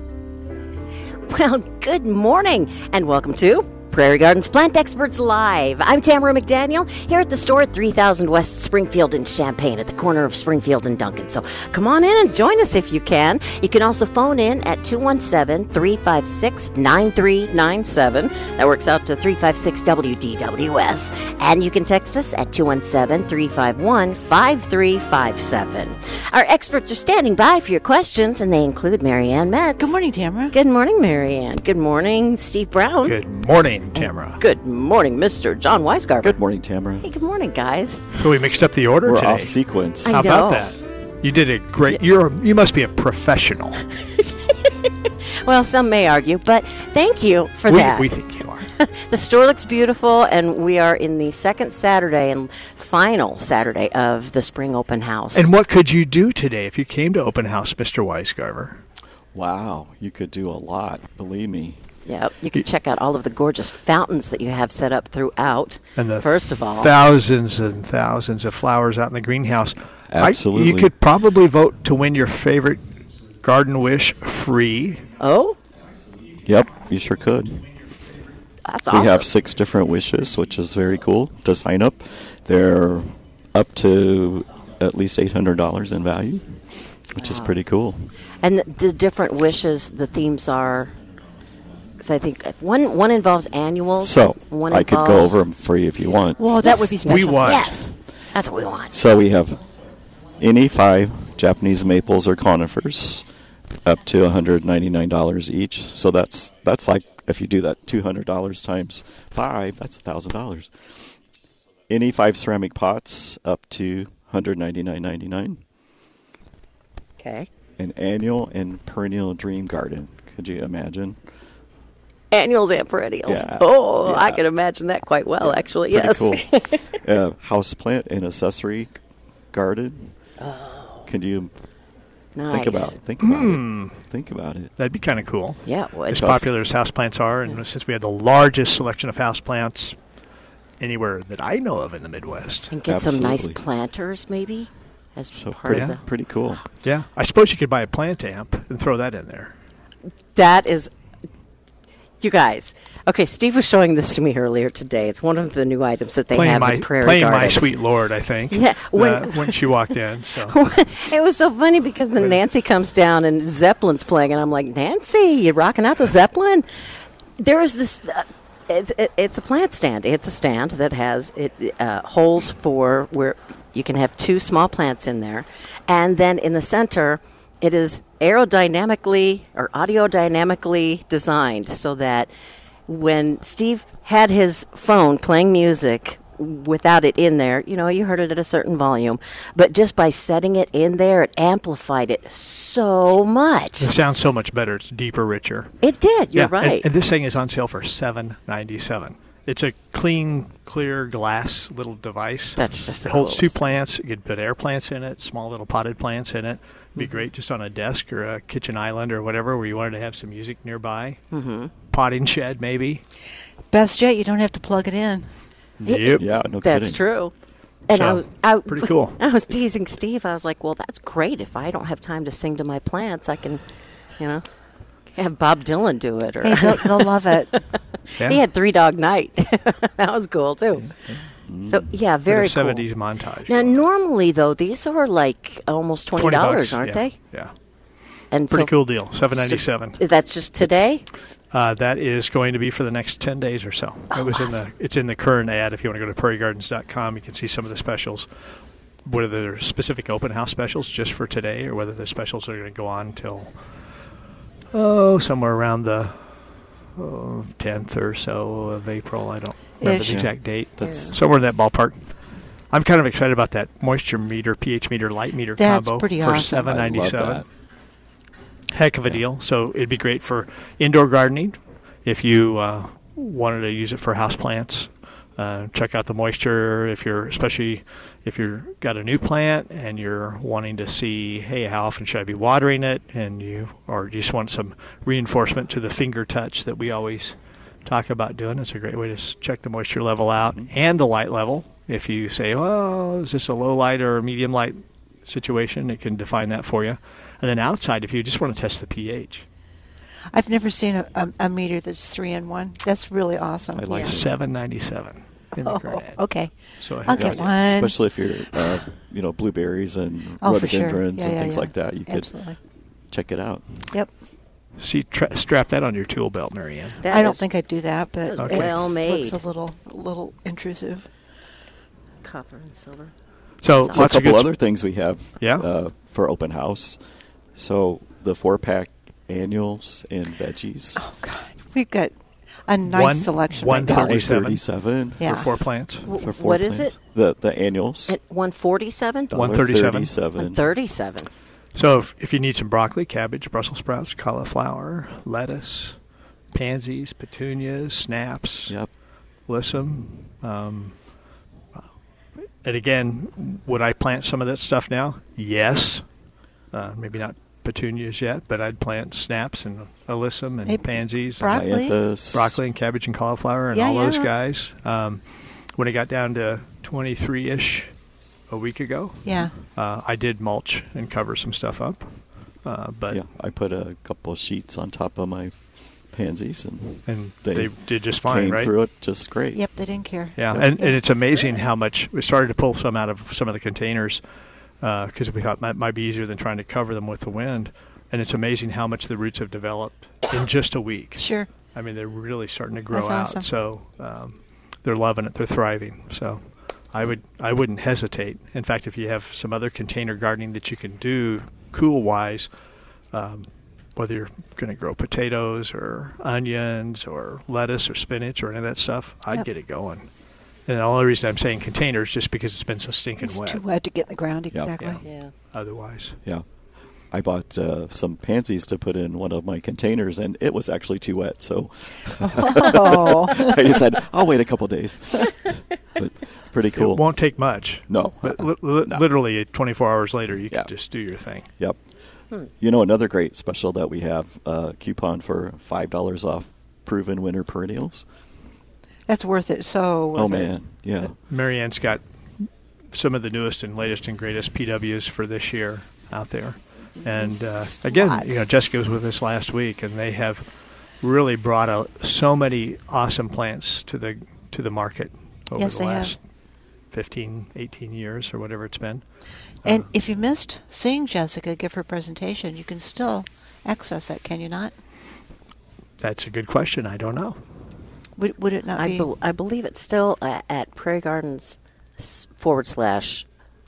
Well, good morning and welcome to Prairie Gardens Plant Experts Live. I'm Tamara McDaniel here at the store at 3000 West Springfield in Champaign at the corner of Springfield and Duncan. So come on in and join us if you can. You can also phone in at 217 356 9397. That works out to 356 WDWS. And you can text us at 217 351 5357. Our experts are standing by for your questions, and they include Marianne Metz. Good morning, Tamara. Good morning, Marianne. Good morning, Steve Brown. Good morning, Tamara. Good morning, Mr. John Weisgarber. Good morning, Tamara. Hey, good morning, guys. So we mixed up the order We're today. off sequence. I How about know. that? You did a great. You're you must be a professional. Well, some may argue, but thank you for we, that. we think you are. the store looks beautiful, and we are in the second Saturday and final Saturday of the spring open house. and what could you do today if you came to open house, Mr. Weisgarver? Wow, you could do a lot, believe me. yep, you can check out all of the gorgeous fountains that you have set up throughout. And the first of all, thousands and thousands of flowers out in the greenhouse. I- you Absolutely. could probably vote to win your favorite garden wish free. oh, Yep, you sure could. that's awesome. We have six different wishes, which is very cool to sign up. They're up to at least $800 in value, which is pretty cool. And th- the different wishes, the themes are. Because I think one one involves annuals. So one I could go involves- Oh, over them for you if you want. Well, that would be special. We want. Yes, that's what we want. So we have any five Japanese maples or conifers up to $199 each. So that's that's like if you do that $200 times 5, that's $1000. Any five ceramic pots up to $199.99. Okay. An annual and perennial dream garden. Could you imagine? annuals and perennials. Yeah. Oh, I Yeah. can imagine that quite well, actually. Pretty Yes. cool. uh, house plant and accessory garden. Oh. Could you nice. think about think about it? Think about it. That'd be kind of cool. Yeah, it would. As popular as houseplants are, and since we have the largest selection of houseplants anywhere that I know of in the Midwest. And get some nice Absolutely. planters, maybe, as So part pretty, of the. pretty cool. Yeah. I suppose you could buy a plant amp and throw that in there. That is. You guys. Okay, Steve was showing this to me earlier today. It's one of the new items that they playing have my in Prairie playing my Gardens. sweet lord, I think. Yeah, when- uh, when she walked in. So it was so funny because then Nancy comes down and Zeppelin's playing, and I'm like, Nancy, you rocking out to Zeppelin? There is this. Uh, it's, it, it's a plant stand. It's a stand that has it uh, holes for where you can have two small plants in there, and then in the center, it is aerodynamically or audiodynamically designed so that when Steve had his phone playing music without it in there, you know, you heard it at a certain volume, but just by setting it in there, it amplified it so much. it sounds so much better. It's deeper, richer. It did. You're and- right. And, this thing is on sale for seven ninety seven. It's a clean, clear glass little device. That's just the it holds two coolest. plants. You could put air plants in it, small little potted plants in it. Mm-hmm. Be great just on a desk or a kitchen island or whatever where you wanted to have some music nearby. Mm-hmm. Potting shed maybe. Best yet, you don't have to plug it in. Yep. Yeah, no That's kidding. true. And I So, was I, pretty cool. I was teasing Steve. I was like, "Well, that's great. If I don't have time to sing to my plants, I can, you know, have Bob Dylan do it." Or Hey, they'll, they'll love it. Yeah. he had Three Dog Night. that was cool too. Mm. So yeah, very cool. seventies montage. Now, normally though, these are like almost twenty dollars, bucks, aren't yeah, they? Yeah. And Pretty so- cool deal. Seven so ninety seven. that's just today. Uh, that is going to be for the next 10 days or so. Oh, it was in the it's in the current ad. If you want to go to prairiegardens.com, you can see some of the specials. Whether they're specific open house specials just for today, or whether the specials are going to go on till oh somewhere around the oh, 10th or so of April. I don't remember Ish. the exact date. That's- Yeah. somewhere in that ballpark. I'm kind of excited about that moisture meter, pH meter, light meter That's combo pretty for awesome. I love 7.97. that. heck of a deal. So it'd be great for indoor gardening if you uh, wanted to use it for house plants. Uh, check out the moisture if you're especially if you're got a new plant and you're wanting to see hey how often should I be watering it and you or you just want some reinforcement to the finger touch that we always talk about doing. It's a great way to s- check the moisture level out and the light level. If you say, oh, is this a low light or a medium light situation, it can define that for you. And then outside, if you just want to test the pH, I've never seen a, a, a meter that's three in one. That's really awesome. I like yeah. 797 in the Oh, grad. okay. So I I'll think get that's- one. And- Especially if you're, uh, you know, blueberries and Oh, for sure. rhododendrons Yeah, and yeah, things yeah. like that. You Absolutely. could check it out. Yep. See, tra- strap that on your tool belt, Marianne. That I don't is think I'd do that, but Okay. it well made. looks a little, a little intrusive. copper and silver. So, So So a lots of couple good other things we have Yeah. uh, for open house. So the four pack annuals and veggies. Oh God, we've got a nice One- selection. one right now. thirty. 137 Yeah. for four plants. for four What is plants. it? The the annuals. At 147? One- 137. 137. So if, if you need some broccoli, cabbage, Brussels sprouts, cauliflower, lettuce, pansies, petunias, snaps, Yep. Listen, Um, and again, would I plant some of that stuff now? Yes. Uh, maybe not petunias yet, but I'd plant snaps and alyssum and Hey, pansies, Brock- and Broccoli? Dianthus. broccoli and cabbage and cauliflower and Yeah, all those yeah. guys. Um, when it got down to 23 ish a week ago, Yeah. uh, I did mulch and cover some stuff up. Uh, but Yeah, I put a couple of sheets on top of my pansies and and they, They did just fine, came right? through it just great. Yep. They didn't care. Yeah, Yeah. and, Yeah. and it's amazing how much we started to pull some out of some of the containers because we thought that might be easier than trying to cover them with the wind. And it's amazing how much the roots have developed in just a week. Sure. I mean, they're really starting to grow That's out. awesome. So um, they're loving it. They're thriving. So I would I wouldn't hesitate. In fact, if you have some other container gardening that you can do cool wise, um, whether you're going to grow potatoes or onions or lettuce or spinach or any of that stuff, I'd Yep. get it going. And the only reason I'm saying containers just because it's been so stinking It's wet. too wet to get in the ground. Yeah. Exactly. Yeah. Yeah. Otherwise, Yeah. I bought uh, some pansies to put in one of my containers, and it was actually too wet, so Oh, I decided I'll wait a couple days. but pretty cool. it won't take much. No. But li- li- No. literally 24 hours later, you Yeah. can just do your thing. Yep. Hmm. You know another great special that we have uh, coupon for five dollars off proven winter perennials. that's worth it. So worth oh it. man, Uh, yeah, Marianne's got some of the newest and latest and greatest PWs for this year out there. And uh, again, Lots. you know, Jessica was with us last week, and they have really brought out so many awesome plants to the to the market over Yes, the they have. last 15, 18 years or whatever it's been. And Uh-huh. Uh, if you missed seeing Jessica give her presentation, you can still access that, can you not? that's a good question. I don't know. Would, would it not I, be? bel I believe it's still uh, at Prairie Gardens s- forward slash